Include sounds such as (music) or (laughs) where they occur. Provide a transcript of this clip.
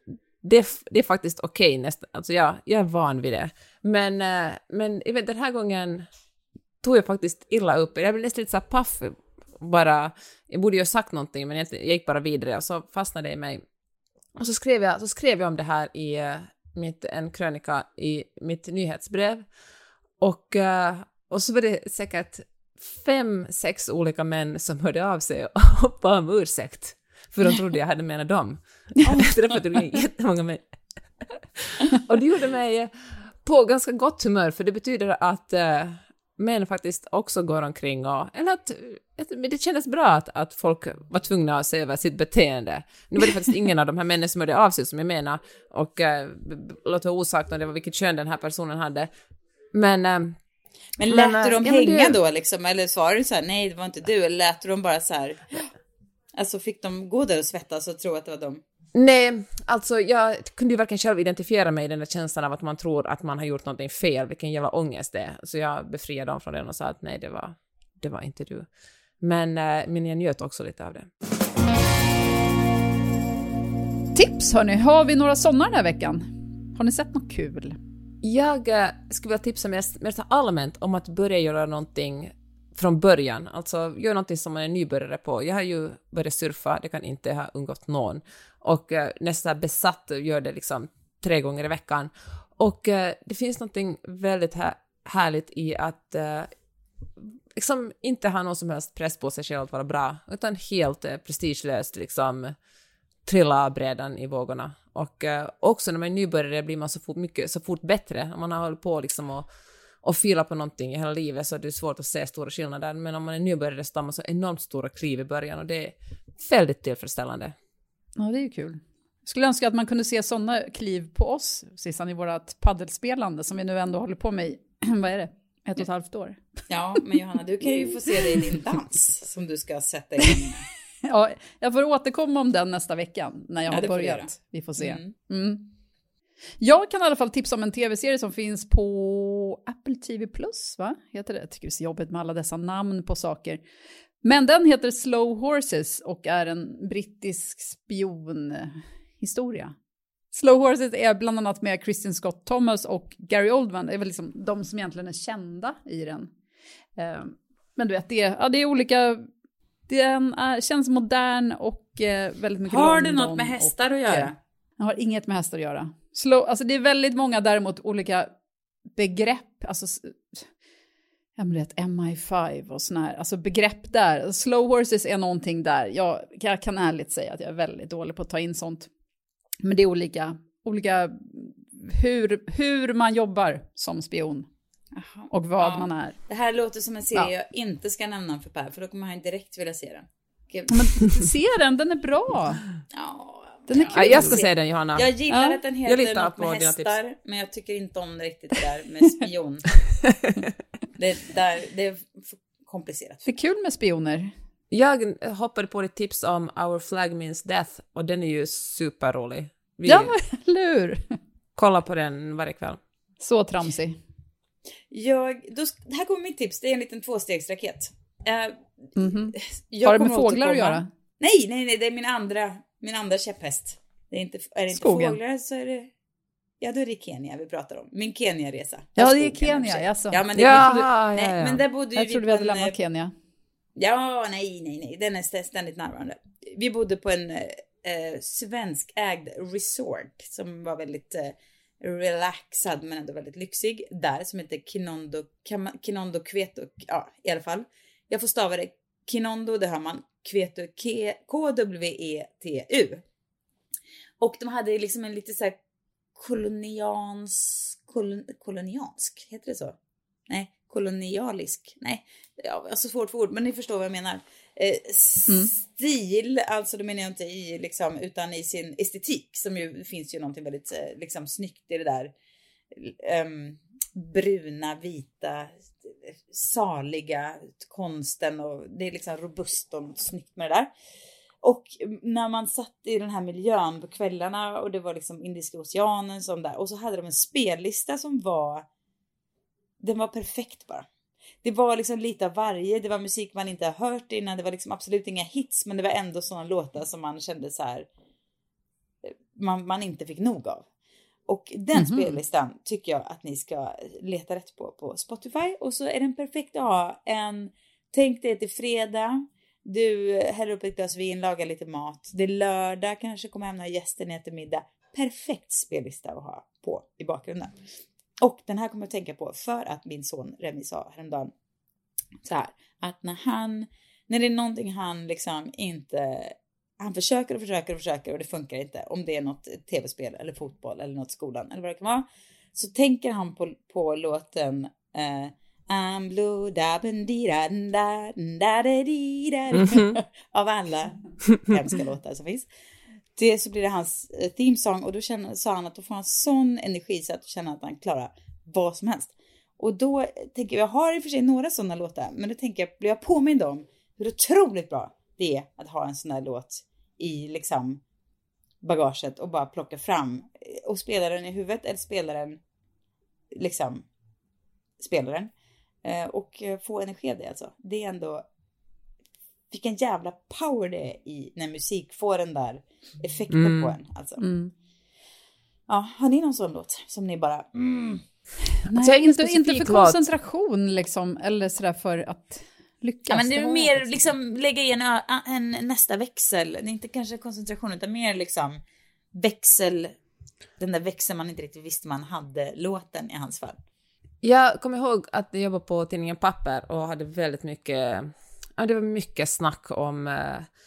Det, är det är faktiskt okej nästan, alltså jag, jag är van vid det. Men, men jag vet, den här gången tog jag faktiskt illa upp. Jag blev nästan lite så paff bara. Jag borde ju ha sagt någonting men jag, jag gick bara vidare och så fastnade det i mig. Och så skrev jag, så skrev jag om det här i eh, mitt, en krönika i mitt nyhetsbrev. Och, eh, och så var det säkert fem, sex olika män som hörde av sig och (laughs) bad om ursäkt. För de trodde jag hade menat dem. (laughs) (laughs) Jag träffade jättemånga män. Och det gjorde mig på ganska gott humör, för det betyder att eh, män faktiskt också går omkring och... Eller att, men det kändes bra att, att folk var tvungna att se över sitt beteende. Nu var det faktiskt ingen av de här männen som hörde av sig, som jag menar, och eh, b- b- låt vara osagt om det var vilket kön den här personen hade. Men... Eh, men lät Men, du dem ja, men hänga det- då liksom? Eller svarade du så här, nej det var inte du? Eller lät du dem bara så här? Alltså fick de gå där och svettas och tro att det var dem? Nej, alltså jag kunde ju varken själv identifiera mig i den där känslan av att man tror att man har gjort någonting fel, vilken jävla ångest det är. Så jag befriade dem från den och sa att nej, det var, det var inte du. Men, eh, men jag njöt också lite av det. Tips hörni, har vi några sådana den här veckan? Har ni sett något kul? Jag eh, skulle vilja tipsa mest, mer så allmänt om att börja göra någonting från början, alltså gör någonting som man är nybörjare på. Jag har ju börjat surfa, det kan inte ha undgått någon. Och eh, nästan besatt gör det liksom tre gånger i veckan. Och eh, det finns någonting väldigt här, härligt i att eh, liksom inte ha någon som helst press på sig själv att vara bra, utan helt eh, prestigelöst liksom trilla av brädan i vågorna. Och eh, också när man är nybörjare blir man så fort, mycket, så fort bättre. Man har hållit på liksom och, och fila på någonting i hela livet så är det svårt att se stora skillnader. Men om man är nybörjare så tar man så enormt stora kliv i början och det är väldigt tillfredsställande. Ja, det är ju kul. Jag skulle önska att man kunde se sådana kliv på oss, Sissan, i vårt paddelspelande som vi nu ändå håller på med i, (clears throat) vad är det, ett och ett halvt år. Ja, men Johanna, du kan ju få se det i din dans (laughs) som du ska sätta in. Ja, jag får återkomma om den nästa vecka när jag Ja, har börjat. Vi får se. Mm. Mm. Jag kan i alla fall tipsa om en tv-serie som finns på Apple TV Plus, va? Heter det? Jag tycker det är så jobbigt med alla dessa namn på saker. Men den heter Slow Horses och är en brittisk spionhistoria. Slow Horses är bland annat med Kristin Scott Thomas och Gary Oldman. Det är väl liksom de som egentligen är kända i den. Eh, Men du vet, det är, ja, det är olika... Den är, känns modern och eh, väldigt mycket Har det något med hästar och, att göra? eh, det har inget med hästar att göra. Slow, alltså det är väldigt många däremot olika begrepp, alltså ja men ett MI5 och såna här, alltså begrepp där. Slow horses är någonting där. Jag, jag kan ärligt säga att jag är väldigt dålig på att ta in sånt. Men det är olika, olika hur, hur man jobbar som spion och vad Ja. man är. Det här låter som en serie Ja. jag inte ska nämna för Per, för då kommer han direkt vilja se den. Men se den, den är bra. Ja, Den är kul. Ja, jag ska se den, Johanna. Jag gillar Ja, att den heter något på med hästar, men jag tycker inte om det riktigt det där med spion. (laughs) det, där, det är komplicerat. Det är kul med spioner. Jag hoppade på ditt tips om Our Flag Means Death och den är ju superrolig. Vi Ja, (laughs) eller hur? kollar på den varje kväll. Så tramsig. Jag, då, här kommer mitt tips, det är en liten tvåstegsraket. Eh, Mhm. jag Har det med fåglar att göra? Nej, nej, nej, det är min andra, min andra käpphäst. Det är inte, är det inte Skogen. fåglar så är det... Ja, då är det Kenya vi pratar om. Min Kenya-resa. Ja, det är Kenya, jaså. Ja, men det Jaha, nej, ja, ja. men där bodde Jag trodde vi hade en, lämnat eh, Kenya. Ja, nej, nej, nej. Den är st- ständigt närvarande. Vi bodde på en eh, eh, svenskägd resort som var väldigt eh, relaxad men ändå väldigt lyxig där som heter Kinondo, Kinondo Kveto. Ja, i alla fall. Jag får stava det Kinondo, det hör man. Kveto, K- K-W-E-T-U. Och de hade liksom en lite så här kolonians, kolon, koloniansk, heter det så? Nej, kolonialisk, nej, ja, alltså svårt för ord, men ni förstår vad jag menar. Eh, stil, alltså då menar jag inte i liksom, utan i sin estetik som ju det finns ju någonting väldigt eh, liksom snyggt i det där ehm, bruna, vita, saliga konsten och det är liksom robust och snyggt med det där. Och när man satt i den här miljön på kvällarna och det var liksom Indiska oceanen som där och så hade de en spellista som var den var perfekt bara. Det var liksom lite av varje. Det var musik man inte har hört innan. Det var liksom absolut inga hits, men det var ändå sådana låtar som man kände så här. Man, man inte fick nog av. Och den Mhm. spellistan tycker jag att ni ska leta rätt på på Spotify och så är den perfekt att ha en. Tänk dig är fredag. Du häller upp ett glas vin, lagar lite mat. Det är lördag, kanske kommer hem några gäster, ni äter middag. Perfekt spellista att ha på i bakgrunden. Och den här kommer jag att tänka på för att min son Remi sa häromdagen så här att när han, när det är någonting han liksom inte, han försöker och försöker och försöker och det funkar inte. Om det är något tv-spel eller fotboll eller något skolan eller vad det kan vara. Så tänker han på, på låten eh, I'm blue da di da da da da da av alla hemska låtar som finns. Det så blir det hans eh, theme song och då känner, sa han att då får han sån energi så att känner att han klarar vad som helst. Och då tänker jag, jag har i och för sig några sådana låtar, men då tänker jag, blir jag påmind om hur otroligt bra det är att ha en sån här låt i liksom bagaget och bara plocka fram och spela den i huvudet eller spela den liksom spela den eh, och få energi av det alltså. Det är ändå vilken jävla power det är i när musik får den där effekten på en alltså. Mm. Ja, har ni någon sån låt som ni bara mm, Nej, Alltså, jag har ingen inte, inte för låt. koncentration liksom, eller sådär för att lyckas. Ja, men det är mer liksom lägga i en, ö- en nästa växel. Det är inte kanske koncentration utan mer liksom växel. Den där växeln man inte riktigt visste man hade låten i hans fall. Jag kommer ihåg att jag jobbade på tidningen Papper och hade väldigt mycket, ja det var mycket snack om, eh,